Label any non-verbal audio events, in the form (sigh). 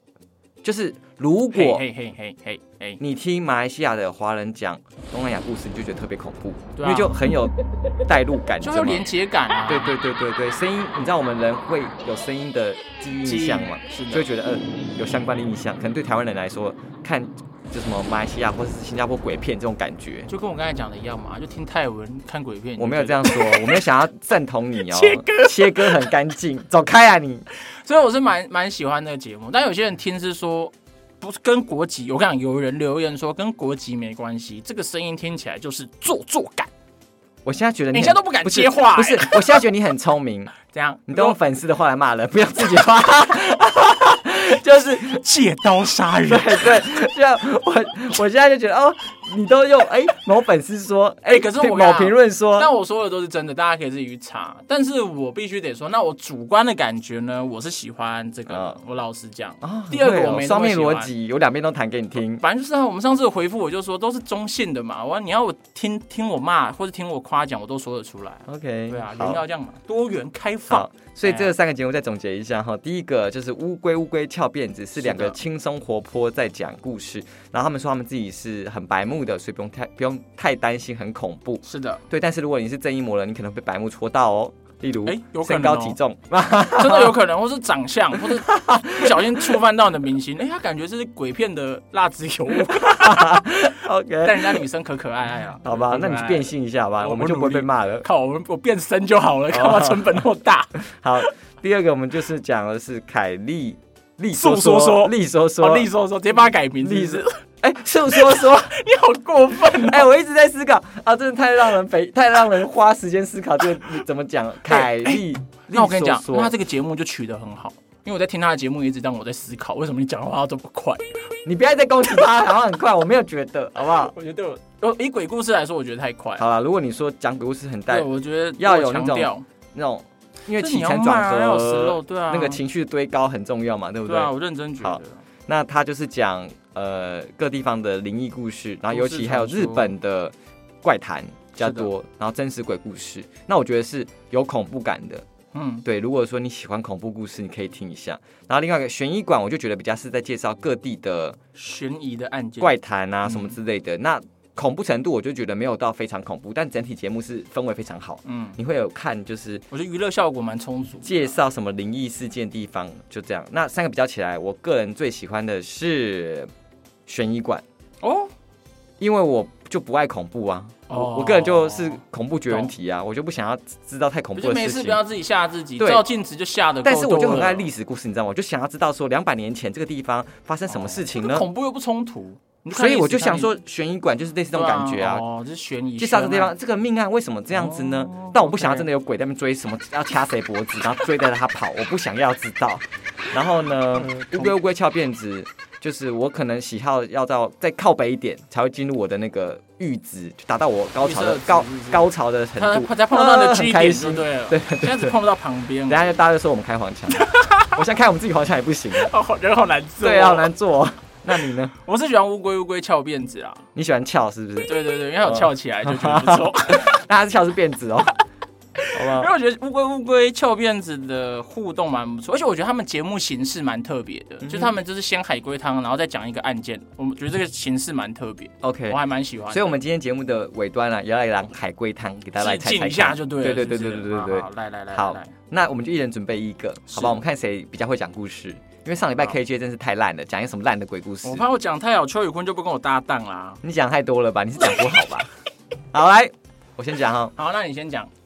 就是如嘿果嘿嘿嘿嘿嘿，你听马来西亚的华人讲东南亚故事，你就觉得特别恐怖，对因啊为就很 (laughs) 有代入感，就知会有道吗连结感啊。对对对对对，声音，你知道我们人会有声音的记忆印象嘛？记忆是的就会觉得呃有相关的印象，可能对台湾人来说，看就什么马来西亚或者是新加坡鬼片这种感觉。就跟我刚才讲的一样嘛，就听泰文看鬼片。我没有这样，样说，我没有想要赞同你哦。 (laughs) 切割，切割很干净，走开啊你！所以我是蛮蛮喜欢那个节目。但有些人听是说。不是跟国籍，我跟你讲，有人留言说跟国籍没关系，这个声音听起来就是做作感。我现在觉得你你很现在都不敢不是接话欸不是，我现在觉得你很聪 (laughs) 明，这样，你都用粉丝的话来骂人，不要自己话，就是借刀杀人对 (laughs) (laughs) 对，就像我我现在就觉得哦，你都用哎、某粉丝 (laughs) 说哎、可是我跟你某讲评论说，但我说的都是真的，大家可以自己去查。但是我必须得说，那我主观的感觉呢，我是喜欢这个。嗯我老实讲，啊第二个对哦我没那么双面喜欢逻辑，我两边都弹给你听。反正就是啊我们上次的回复我就说都是中性的嘛，我你要我听听我骂或者听我夸奖，我都说得出来。 OK，对啊，人要好。这样嘛，多元开放好。，所以这三个节目再总结一下哈。第一个就是乌龟乌龟翘辫子，是两是个的轻松活泼在讲故事，然后他们说他们自己是很白目的，所以不用太不用太担心很恐怖。是的，对，但是如果你是正义魔人，你可能被白目戳到哦。例如哎有可能身高哦体重， (laughs) 真的有可能，或是长相，或是不小心触犯到你的明星，哎、他感觉这是鬼片的辣子油， (laughs) 但 OK，人家女生可可爱爱啊。好吧，那你去变性，性一下吧，我我们就不会努力被骂了。靠，我我变身就好哦了，干嘛成本那么大？好，第二个我们就是讲的是凯莉丽素说说说丽说说哦，丽说说，直接帮他改名，丽丽是说，哎，素说说， (laughs) 你好过分啊！哎，我一直在思考啊，真的太让人费，太让人花时间思考这个你怎么 (laughs) 讲凯莉。 (laughs) 丽那我跟你讲说，说那他这个节目就取得很好，因为我在听他的节目，也一直让我在思考，为什么你讲话要这么快？你不要再攻击他，好像很快，我没有觉得，好不 (laughs) 好？我觉得对我，呃以鬼故事来说，我觉得太快了。好了，如果你说讲鬼故事很带对，我觉得要有那强种调，那种，因为这你起要承慢转啊，要有 slow，合，对啊，那个情绪堆高很重要嘛，对不对啊，我认真觉好得。那他就是讲呃各地方的灵异故事，然后尤其还有都市传日说本的怪谈比较多，然后真实鬼故事。那我觉得是有恐怖感的，嗯，对。如果说你喜欢恐怖故事，你可以听一下。然后另外一个悬疑馆，我就觉得比较是在介绍各地的悬疑的案件，怪谈啊嗯什么之类的。那恐怖程度我就觉得没有到非常恐怖，但整体节目是氛围非常好，嗯，你会有看就是我觉得娱乐效果蛮充足的。介绍什么灵异事件地方，就这样。那三个比较起来，我个人最喜欢的是悬疑馆，哦，因为我就不爱恐怖啊。哦我我个人就是恐怖绝缘体啊，我就不想要知道太恐我怖就没的事事不情要。自己吓自己，对照镜子就吓得够多但了。是我就很爱历史故事，你知道吗？我就想要知道说两百年前这个地方发生什么事情这呢？恐怖又不冲突，你看所以我就历史看想历说，悬疑馆就是类似这种感觉啊，对哦，这是悬疑。介绍这个地悬方案，这个命案为什么这样子呢？哦但我不想要 OK 真的有鬼在那边追什么， (laughs) 要掐谁脖子，然后追着他跑，我不想要知道。然后呃呢，乌龟乌龟翘辫子，就是我可能喜好要到再靠北一点，才会进入我的那个阈值，就达到我高潮的预设值高是不是高潮的程他度。他才碰到你的 (laughs) 啊基很开点心就对了，对现在只碰不到旁边等一。下就大家就说我们开黄腔， (laughs) 我现在开我们自己黄腔也不行了，哦，人 (laughs) 好难做。对啊，好难做、哦。那你呢？我是喜欢乌龟乌龟翘辫子啊，你喜欢翘是不是？对对对，因为它有翘起来就觉得不错。那还是翘是辫 (laughs) 子哦，好不因好？为我觉得乌龟乌龟翘辫子的互动蛮不错，而且我觉得他们节目形式蛮特别嗯的，就是他们就是先海龟汤，然后再讲一个案件，我们觉得这个形式蛮特别， OK，我还蛮喜欢的。所以，我们今天节目的尾端啊，也要来一海龟汤，给大家来致猜猜敬看一下就对了。对对对是对不是对对啊好好对。来来来，好来来那我们就一人准备一个，好是吧？我们看谁比较会讲故事，因为上礼拜好 KJ 真是太烂了，讲一个什么烂的鬼故事我，怕我讲太好，邱宇坤就不跟我搭档啦。你讲太多了吧？你是讲不好 (laughs) 吧？好，来，我先讲哈。好，那你先讲，